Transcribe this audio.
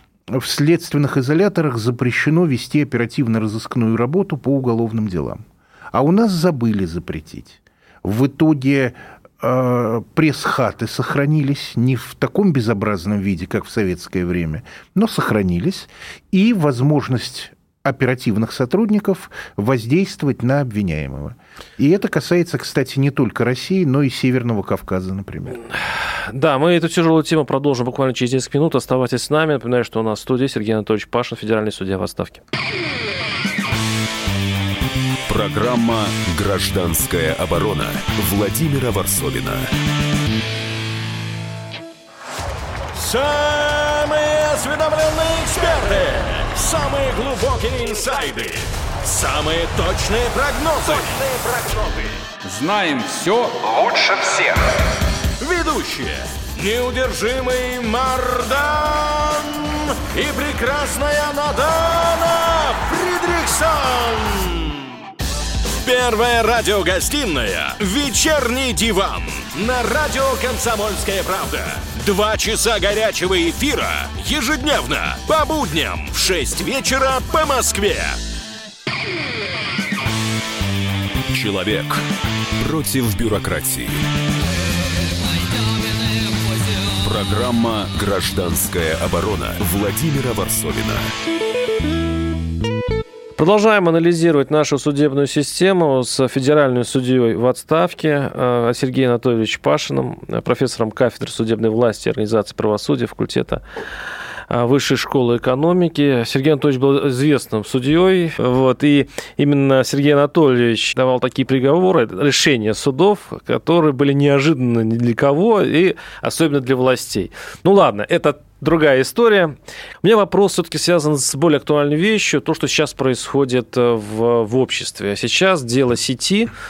в следственных изоляторах запрещено вести оперативно-розыскную работу по уголовным делам. А у нас забыли запретить. В итоге пресс-хаты сохранились не в таком безобразном виде, как в советское время, но сохранились. И возможность оперативных сотрудников воздействовать на обвиняемого. И это касается, кстати, не только России, но и Северного Кавказа, например. Да, мы эту тяжелую тему продолжим буквально через несколько минут. Оставайтесь с нами. Напоминаю, что у нас в студии Сергей Анатольевич Пашин, федеральный судья в отставке. Программа «Гражданская оборона» Владимира Варсовина. Самые осведомленные эксперты, самые глубокие инсайды, самые точные прогнозы. Точные прогнозы. Знаем все лучше всех. Ведущие. Неудержимый Мардан и прекрасная Надана Фридрихсон. Первая радиогостинная «Вечерний диван» на радио «Комсомольская правда». Два часа горячего эфира ежедневно по будням в 6 вечера по Москве. Человек против бюрократии. Программа «Гражданская оборона» Владимира Варсовина. Продолжаем анализировать нашу судебную систему с федеральным судьей в отставке э, Сергеем Анатольевичем Пашиным, э, профессором кафедры судебной власти и организации правосудия факультета э, Высшей школы экономики. Сергей Анатольевич был известным судьей, вот, и именно Сергей Анатольевич давал такие приговоры, решения судов, которые были неожиданны ни для кого, и особенно для властей. Ну ладно, это другая история. У меня вопрос все-таки связан с более актуальной вещью, то, что сейчас происходит э, в, в обществе. Сейчас дело сети.